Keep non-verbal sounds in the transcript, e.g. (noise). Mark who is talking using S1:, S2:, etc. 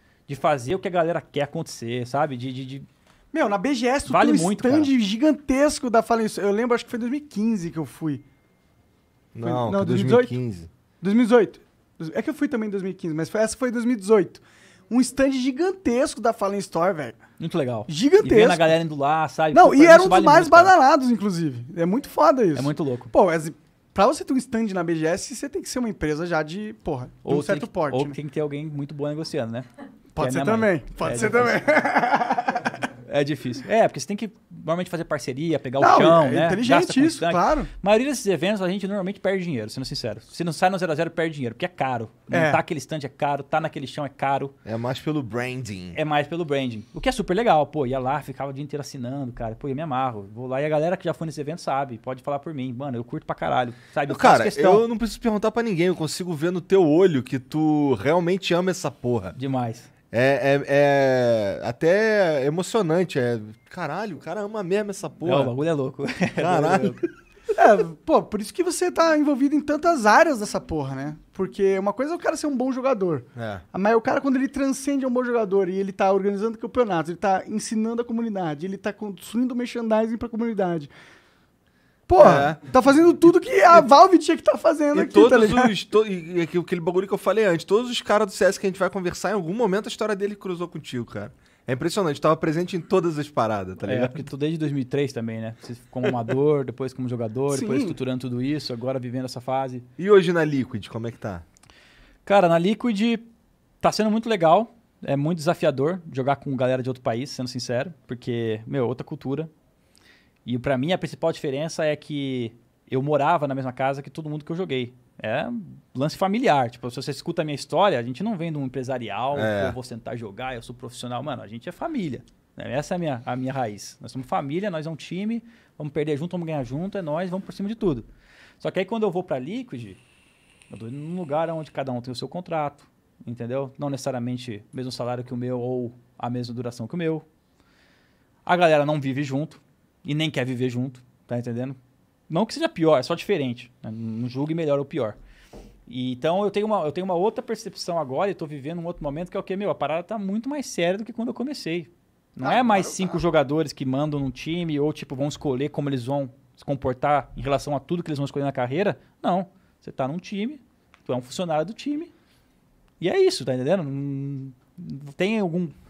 S1: de fazer o que a galera quer acontecer, sabe? De, de, de...
S2: Meu, na BGS tu
S1: Vale
S2: tem um
S1: muito,
S2: stand
S1: cara.
S2: gigantesco da Fallen Eu lembro, acho que foi 2015 que eu fui.
S3: Não,
S2: não,
S3: foi
S2: 2018?
S3: 2015.
S2: 2018. É que eu fui também em 2015, mas foi- essa foi 2018. Um stand gigantesco da Fallen Store, velho.
S1: Muito legal.
S2: Gigantesco.
S1: E vendo a galera indo lá, sabe?
S2: Não,
S1: Pô,
S2: e era um dos
S1: vale
S2: mais
S1: muito, cara.
S2: badalados, inclusive. É muito foda isso.
S1: É muito louco.
S2: Pô, mas pra você ter um stand na BGS, você tem que ser uma empresa já de, porra, de um certo
S1: que,
S2: porte.
S1: ou
S2: né?
S1: tem que ter alguém muito bom negociando, né?
S2: Pode
S1: Que é
S2: ser
S1: mãe.
S2: também. Pode
S1: É
S2: ser também. (laughs)
S1: É difícil. É, porque você tem que normalmente fazer parceria, pegar o
S2: Não,
S1: chão,
S2: é
S1: né?
S2: inteligente isso,
S1: stand.
S2: claro.
S1: A maioria desses eventos a gente normalmente perde dinheiro, sendo sincero. Se não sai no 0x0, perde dinheiro, porque é caro.
S2: É.
S1: Montar aquele stand é caro, tá naquele chão é caro.
S3: É mais pelo branding.
S1: É mais pelo branding. O que é super legal. Pô, ia lá, ficava o dia inteiro assinando, cara. Pô, eu me amarro. Vou lá e a galera que já foi nesse evento sabe. Pode falar por mim. Mano, eu curto pra caralho. Sabe? Eu faço
S3: Cara,
S1: questão.
S3: eu não preciso perguntar pra ninguém, eu consigo ver no teu olho que tu realmente ama essa porra.
S1: Demais.
S3: É, é, é até emocionante. É, caralho, o cara ama mesmo essa
S1: É, o
S3: porra.
S1: bagulho é louco. (laughs)
S3: Caralho.
S2: É, pô, por isso que você tá envolvido em tantas áreas dessa porra, né? Porque uma coisa é o cara ser um bom jogador.
S3: É.
S2: Mas o cara, quando ele transcende a um bom jogador e ele tá organizando campeonatos, ele tá ensinando a comunidade, ele tá construindo merchandising pra comunidade. Porra, tá fazendo tudo que a Valve tinha que tá fazendo
S3: E
S2: aqui, tá
S3: todos
S2: ligado?
S3: os. (laughs) to- e, e aquele aquele bagulho que eu falei antes, todos os caras do CS que a gente vai conversar, em algum momento a história dele cruzou contigo, cara. É impressionante, tava presente em todas as paradas, tá
S1: É,
S3: ligado?
S1: porque tu desde 2003 também, né? Você como (laughs) amador, depois como jogador,
S2: Sim.
S1: depois estruturando tudo isso, agora vivendo essa fase.
S3: E hoje na Liquid, como é que tá?
S1: Cara, na Liquid tá sendo muito legal. É muito desafiador jogar com galera de outro país, sendo sincero, porque, meu, outra cultura. E pra mim a principal diferença é que eu morava na mesma casa que todo mundo que eu joguei. É lance familiar. Tipo, se você escuta a minha história, a gente não vem de um empresarial,
S3: É.
S1: eu vou sentar jogar, eu sou profissional. Mano, a gente é família. né? Essa é a minha, a minha raiz. Nós somos família, nós é um time, vamos perder junto, vamos ganhar junto, é nós, vamos por cima de tudo. Só que aí quando eu vou pra Liquid, eu tô indo num lugar onde cada um tem o seu contrato, entendeu? Não necessariamente o mesmo salário que o meu ou a mesma duração que o meu. A galera não vive junto e nem quer viver junto, tá entendendo? Não que seja pior, é só diferente. né? Não julgue melhor ou pior. E, então eu tenho, uma, eu tenho uma outra percepção agora e tô vivendo um outro momento que é o que, meu, a parada tá muito mais séria do que quando eu comecei. Não
S2: Ah,
S1: é mais
S2: claro,
S1: cinco jogadores que mandam num time ou, tipo, vão escolher como eles vão se comportar em relação a tudo que eles vão escolher na carreira. Não. Você tá num time, tu é um funcionário do time. E é isso, tá entendendo? Não tem algum.